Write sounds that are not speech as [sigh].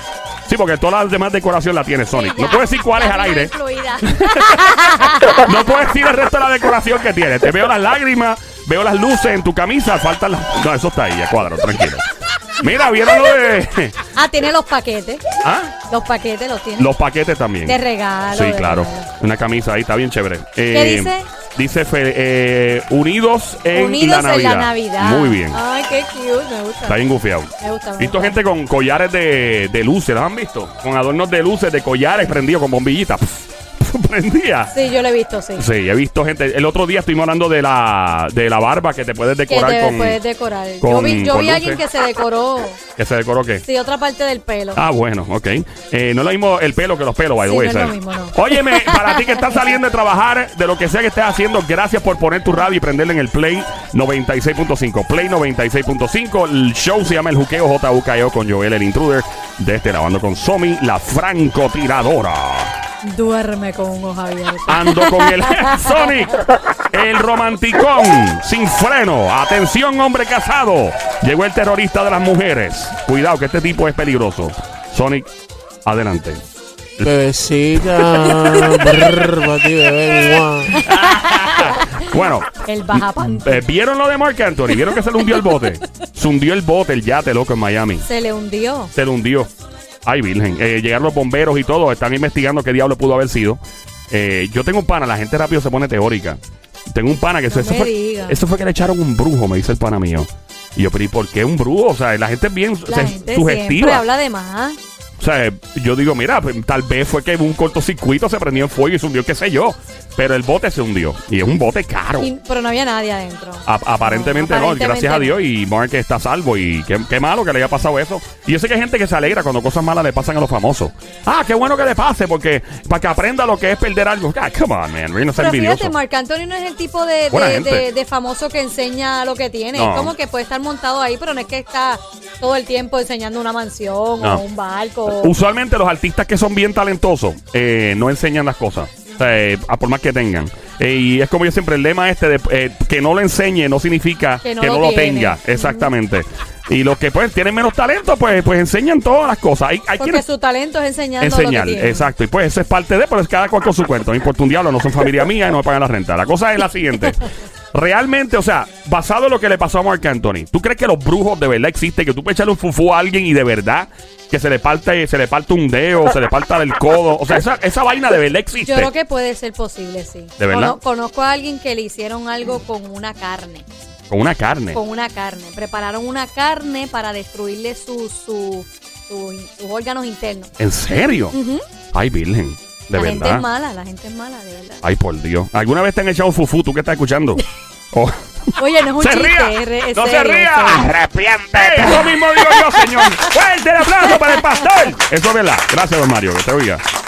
Sí, porque todas las demás decoración la tiene Sonic. No Ya, puedo decir cuál ya es al vino [laughs] aire. incluida. No puedo decir el resto de la decoración que tiene. Te veo las lágrimas, veo las luces en tu camisa, faltan las. No, eso está ahí, ya cuadro, tranquilo. Mira, vieron lo de. [laughs] ah, tiene los paquetes. ¿Ah? Los paquetes los tiene. Los paquetes también. De regalo, Sí, de claro. regalo. Una camisa ahí, está bien chévere. Eh, dice? Dice fe- eh, Unidos en la Unidos Navidad. en la Navidad. Muy bien. Ay, qué cute. Me gusta. Está bien gufiado. Me gusta, me He visto gusta. gente con collares de, de luces, ¿las han visto? Con adornos de luces, de collares prendidos con bombillitas. [laughs] Prendía. Sí, yo lo he visto, sí. Sí, he visto gente. El otro día estuvimos hablando de la, de la barba que te puedes Que decorar te con. puedes decorar. yo con- vi, yo con vi a alguien que luces. se decoró. ¿Que se decoró qué? Sí, otra parte del pelo. Ah, bueno, ok. Eh, no es lo mismo el pelo que los pelos, by the Sí, way, no es lo ¿sabes? mismo, no. [laughs] Óyeme, para ti que estás saliendo de trabajar, de lo que sea que estés haciendo, gracias por poner tu radio y prenderle en el Play 96.5. Play 96.5. El show se llama El Juqueo JUKEO E con Joel, el intruder. De este lavando con Somi, la francotiradora. Duerme con un ojo abierto. Ando con el [laughs] Sonic, el romanticón, sin freno. Atención, hombre casado. Llegó el terrorista de las mujeres. Cuidado, que este tipo es peligroso. Sonic, adelante. Bebecita, brr, pa' ti, bebé, guau. Bueno, El baja pan. eh, ¿vieron lo de Mark Anthony? ¿Vieron que se le hundió el bote? Se hundió el bote, el yate, loco, en Miami. Se le hundió. Se le hundió. Ay, virgen. Eh, llegaron los bomberos y todo. Están investigando qué diablo pudo haber sido. Eh, yo tengo un pana, la gente rápido se pone teórica. Tengo un pana que eso, No eso me fue, digas. eso fue que le echaron un brujo, me dice el pana mío. Y yo, pero ¿y por qué un brujo? O sea, la gente es bien La se- gente siempre sugestiva. habla de más. O sea, yo digo, mira, pues, tal vez fue que hubo un cortocircuito, se prendió en fuego y se hundió, qué sé yo. Pero el bote se hundió. Y es un bote caro. Y- pero no había nadie adentro. A- aparentemente no, aparentemente gracias a no. Dios y Mark está a salvo y qué, qué malo que le haya pasado eso. Y yo sé que hay gente que se alegra cuando cosas malas le pasan a los famosos. Ah, qué bueno que le pase porque para que aprenda lo que es perder algo. Ah, come on, man, no seas Pero envidioso. fíjate, Marc Anthony no es el tipo de, Buena de, gente. de- de famoso que enseña lo que tiene. No. Es como que puede estar montado ahí, pero no es que está todo el tiempo enseñando una mansión No. o un barco. Usualmente los artistas que son bien talentosos eh, no enseñan las cosas. O sea, eh, a por más que tengan. Eh, y es como yo siempre, el lema este de eh, que no lo enseñe no significa que no, lo, tiene. tenga. Exactamente. Y los que pues tienen menos talento, pues, pues enseñan todas las cosas. Hay, hay porque quienes- su talento es enseñando Enseñar, lo que tiene. exacto. Y pues eso es parte de, pero es cada cual con su cuento. No importa un diablo, no son familia mía y no me pagan la renta. La cosa es la siguiente. Realmente, o sea, basado en lo que le pasó a Mark Anthony, ¿tú crees que los brujos de verdad existen? Que tú puedes echarle un fufú a alguien y de verdad que se le parte, se le parte un dedo, se le parta del codo. O sea, esa, esa vaina de verdad existe. Yo creo que puede ser posible, sí. ¿De verdad? Cono- conozco a alguien que le hicieron algo con una carne. Con una carne. Con una carne. Prepararon una carne para destruirle su, su- su- sus órganos internos. ¿En serio? Ujú. Ay, virgen. De la gente es verdad. mala, la gente es mala, de verdad. Ay, por Dios. ¿Alguna vez te han echado fufú? ¿Tú que estás [laughs] escuchando? Oh. Oye, no es un ¡Se chiste, ría! es re- es ¡No se serio, ría! es serio. ¡Arrepiéntete! Eso mismo digo [laughs] yo, señor. ¡Fuerte el aplauso para el pastor! Eso es verdad. Gracias, don Mario. Que te oiga.